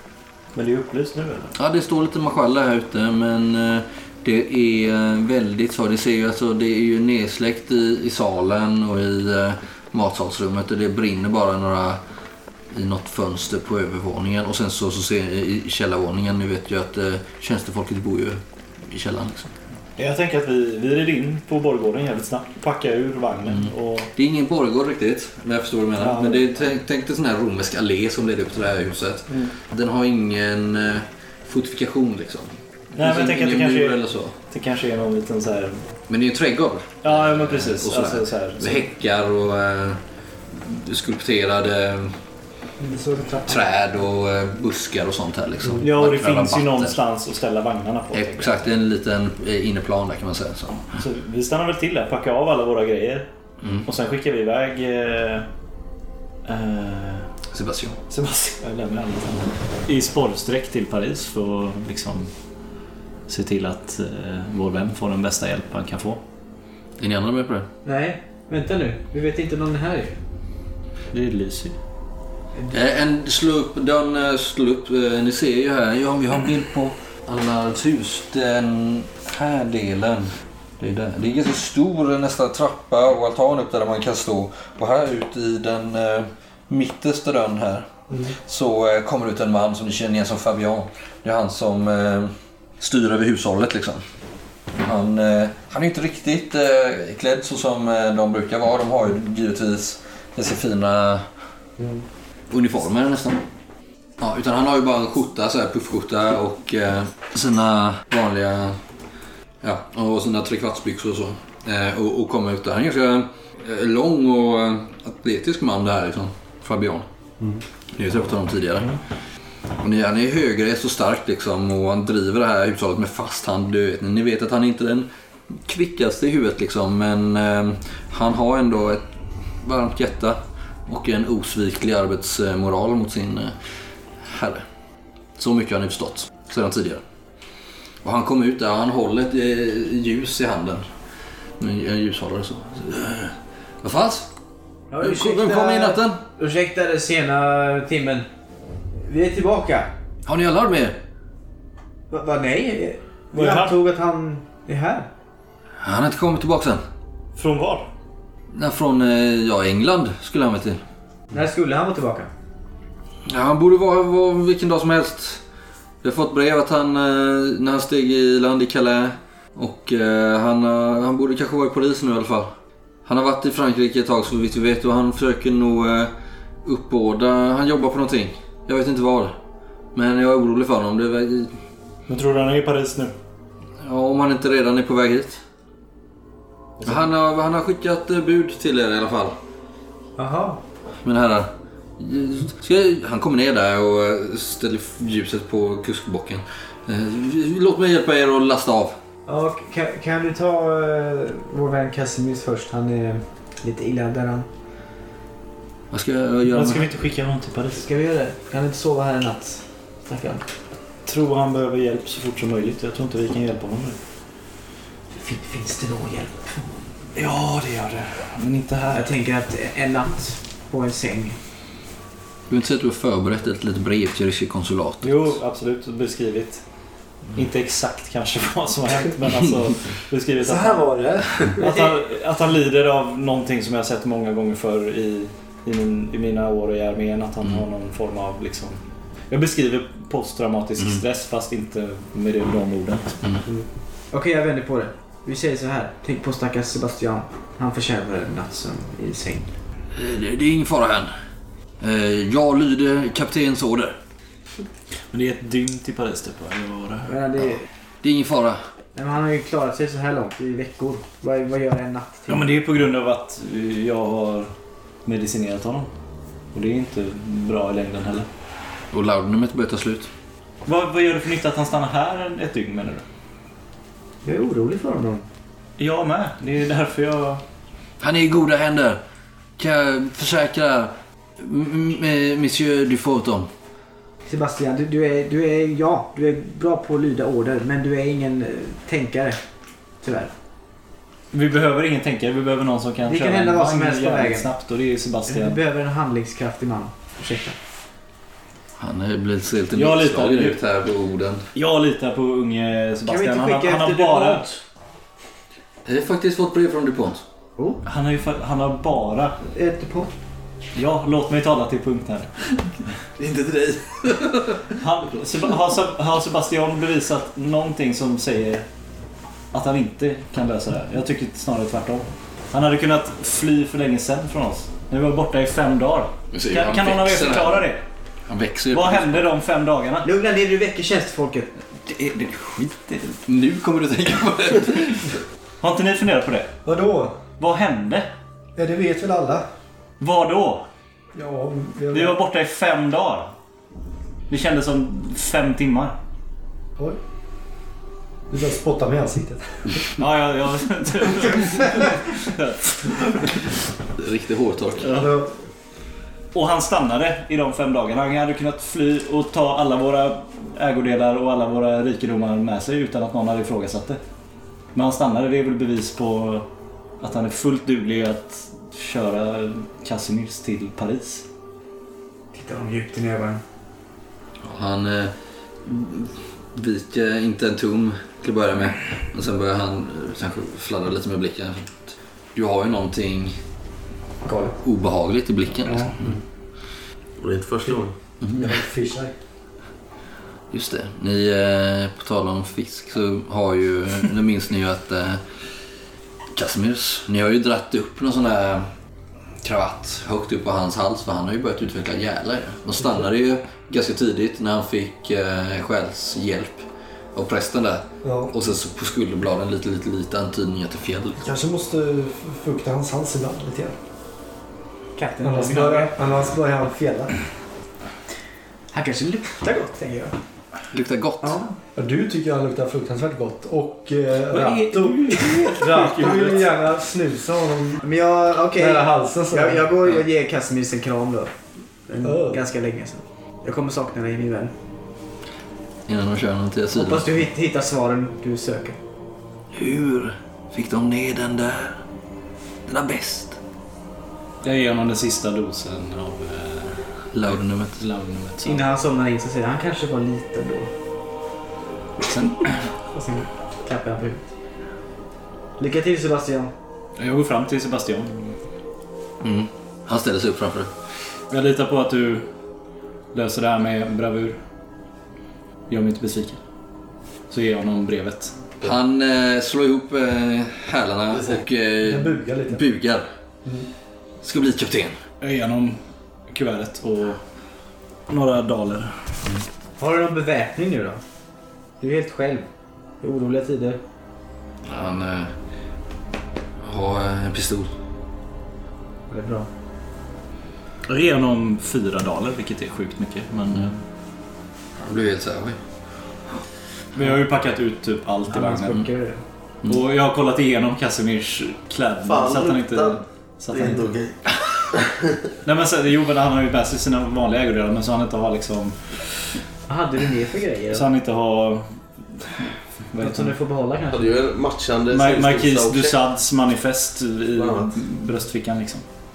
Men det är upplyst nu eller? Ja, det står lite marschaller här ute men eh, det är eh, väldigt så. Det, ser ju, alltså, det är ju nedsläckt i, i salen och i eh, matsalsrummet och det brinner bara några i något fönster på övervåningen och sen så, så ser i källarvåningen, ni vet ju att eh, tjänstefolket bor ju i källaren. Liksom. Jag tänker att vi, vi rider in på borggården jävligt snabbt. Packar ur vagnen Mm. och... Det är ingen borggård riktigt, men jag förstår vad du menar. Ja. Men det är, tänk, tänk dig sån här romersk allé som leder upp till det här huset. Mm. Den har ingen eh, fortifikation liksom. Nej, men jag tänker att det kanske, är, eller så. det kanske är någon liten så här Men det är ju en trädgård. Ja, ja, men precis. Och sådär. Alltså, så här, Med häckar och eh, skulpterade Så träd och eh, buskar och sånt här liksom. Ja, och det Vackra finns ju någonstans att ställa vagnarna på. tänker jag. Exakt, en liten eh, inneplan där kan man säga. Så. Så vi stannar väl till där, packar av alla våra grejer. Mm. Och sen skickar vi iväg eh, eh, Sebastian. Sebastian jag hans namn. i sporrsträck till Paris för att liksom se till att eh, vår vän får den bästa hjälp han kan få. Är ni andra med på det? Nej, vänta nu. Vi vet inte någon är här ju. Det lyser ju. Eh, En slå upp, den eh, slå upp, eh, ni ser ju här, ja vi har en bild på Allards hus. Den här delen. Det är, där. det är ganska stor nästan trappa och altan upp där man kan stå. Och här ut i den eh, mittersta dörren här så eh, kommer ut en man som ni känner igen som Fabian. Det är han som eh, styr över hushållet liksom. Han, eh, han är inte riktigt eh, klädd så som eh, de brukar vara. De har ju givetvis ganska fina uniformer nästan. Ja, utan han har ju bara en skjorta, så här puffskjorta och eh, sina vanliga... Ja, och sina trekvartsbyxor och så. Eh, och, och kommer ut där. Han är ganska eh, lång och atletisk man det här liksom. Fabian. Ni har ju träffat honom tidigare. Och ni, han är högrest och stark liksom och han driver det här hushållet med fast hand. Du vet, ni vet att han är inte är den kvickaste i huvudet liksom men eh, han har ändå ett varmt hjärta och en osviklig arbetsmoral mot sin eh, herre. Så mycket har ni förstått sedan tidigare. Och han kom ut där och han håller ett eh, ljus i handen. En en ljushållare så. Eh, Vad fanns? Ja, kom- vem kom i natten? Ursäkta den sena timmen. Vi är tillbaka. Har ni alla med er? Va, va nej? Var Vi är han? antog att han är här. Han har inte kommit tillbaka sen. Från var? Nej, Från eh, ja, England skulle han väl till. När skulle han vara tillbaka? Ja, han borde vara, vara vilken dag som helst. Vi har fått brev att han, eh, när han steg i land i Calais. Och eh, han, eh, han borde kanske vara i Paris nu i alla fall. Han har varit i Frankrike ett tag så vitt vi vet och han försöker nog eh, uppbåda, han jobbar på någonting. Jag vet inte vad. Men jag är orolig för honom. Det Men tror du han är i Paris nu? ja, om han inte redan är på väg hit. Han har, han har skickat eh, bud till er i alla fall. Jaha. Mina herrar. Jag, han kommer ner där och eh, ställer ljuset på kuskbocken. Eh, Låt mig hjälpa er att lasta av. Ja, kan, kan du ta uh, vår vän Casimir först? Han är lite illa däran. Vad ska jag göra Men ska vi inte skicka honom till Paris? Ska vi göra det? Kan han inte sova här en natt? Stackarn. Tror han behöver hjälp så fort som möjligt. Jag tror inte vi kan hjälpa honom nu. Fin, finns det någon hjälp? Ja, det gör det. Men inte här. Jag tänker att en natt på en säng. Du vill inte säga att du har förberett ett litet brev till ryska konsulatet? Jo, absolut. Beskrivit. Inte exakt kanske vad som har hänt, men alltså beskrivit att, han, var det. att, han, att han lider av någonting som jag har sett många gånger förr i, i, min, i mina år i armén. Att han Mm. har någon form av liksom... Jag beskriver posttraumatisk Mm. stress fast inte med det- de orden. Okej, jag vänder på det. Vi säger så här. Tänk på stackars Sebastian. Han förtjänar en nattsömn i säng. Eh, Det, det är ingen fara än. Eh, Jag lyder kaptenens order. Men det är ett dygn till Paris typ, eller vad var det? Men det, Det är ingen fara. nej, men han har ju klarat sig så här långt i veckor. Vad, vad gör en natt till? Ja, men det är på grund av att eh, jag har medicinerat honom. Och det är inte bra i längden heller. Och laudanumet börjar ta slut. Vad, vad gör det för nytta att han stannar här ett dygn menar du? Jag är orolig för honom. Jag med. Det är därför jag... Han är i goda händer. Kan jag försäkra m- m- Monsieur Dufort om. Sebastian, du, du, är, du är, ja, du är bra på att lyda order, men du är ingen eh, tänkare. Tyvärr. Vi behöver ingen tänkare. Vi behöver någon som kan Det kan köra hända en vad som helst på vägen. snabbt och det är Sebastian. behöver en handlingskraftig man. Ursäkta. Han är blivit litar nedslagen ut här på orden. Jag litar på unge Kan vi Sebastian. inte Han, har- skicka han, har efter bara? Jag har faktiskt fått brev från DuPont. Oh, han, har ju, han har bara... ett DuPont. Ja, låt mig tala till punkt här. Inte till dig. Han, har, har Sebastian bevisat någonting som säger att han inte kan lösa det här? Jag tycker snarare tvärtom. Han hade kunnat fly för länge sedan från oss. Vi var borta i fem dagar. Kan, kan någon av er förklara det? Han växer. Vad hände de fem dagarna? Lugna ner dig, du väcker tjänstfolket. Det, det, skit i det. Nu kommer du tänka på det. Har inte ni funderat på det? Vadå? Vad hände? Ja, det vet väl alla? Vad då? Ja. Vi var borta i fem dagar. Det kändes som fem timmar. Oj. Du börjar spotta mig i ansiktet. Ja, ja, ja. Riktig hårtork. Ja. Och han stannade i de fem dagarna. Han hade kunnat fly och ta alla våra ägodelar och alla våra rikedomar med sig utan att någon hade ifrågasatt det. Men han stannade. Det är väl bevis på att han är fullt duglig att köra Casimirs till Paris. Tittar de djupt i ögonen. Han eh, viker inte en tum till att börja med. Men sen börjar han eh, kanske fladdra lite med blicken. Du har ju någonting Galet. obehagligt i blicken. Ja. Liksom. Och det är inte första gången. Jag har fisheye. Just det. Ni, eh, på tal om fisk så har ju, nu minns ni ju att eh, Casimirs, ni har ju dratt upp någon sån där kravatt högt upp på hans hals för han har ju börjat utveckla gälar. De stannade ju ganska tidigt när han fick eh, själshjälp av prästen där. Ja. Och sen så på skulderbladen lite, lite, lite antydningar till fjäll. Kanske måste fukta hans hals ibland lite grann. Katten Annars börjar, annars börjar han fjälla. Han kanske luktar gott, tänker jag. Luktar gott. Ja. Ja, du tycker han luktar fruktansvärt gott. Och eh, Ratto, Ratto vill gärna snusa honom Men jag, okej. nära halsen. Så Jag, jag går och ger Casimirs en kram då. En, Oh. Ganska länge sedan. Jag kommer sakna dig min vän. Innan de kör honom till asylen. Hoppas du hitt- hittar svaren du söker. Hur fick de ner den där? Den där bäst. Jag ger honom den sista dosen av eh, laudanummet. Så- Innan han somnar in så säger han, han kanske var liten då. Sen, Och sen klappar han på huvudet. Lycka till Sebastian. jag går fram till Sebastian. Mm. Han ställer sig upp framför dig. Jag litar på att du löser det här med bravur. Gör mig inte besviken. Så ger jag honom brevet. Han eh, slår ihop eh, hälarna och eh, bugar lite. bugar. Ska bli kapten. Jag ger honom kuvertet och några daler. Har du någon beväpning nu då? Du är helt själv. Det är oroliga tider. Han eh, har eh, en pistol. Det är bra. Jag ger honom fyra daler, vilket är sjukt mycket. Men eh, Han blir helt såhär, oj. vi har ju packat ut typ allt i vagnen. Mm. Och jag har kollat igenom Casimirs kläder så att han inte... Så att Det är han inte okej. nej men så, jo men han har ju med sig sina vanliga ägodelar men så han inte har liksom... Vad hade du mer för grejer? Så han inte har... Vad Något som du det? får behålla Jag kanske? hade ju en matchande Ma- Marquis snusdosa och du Sads manifest i bröstfickan liksom.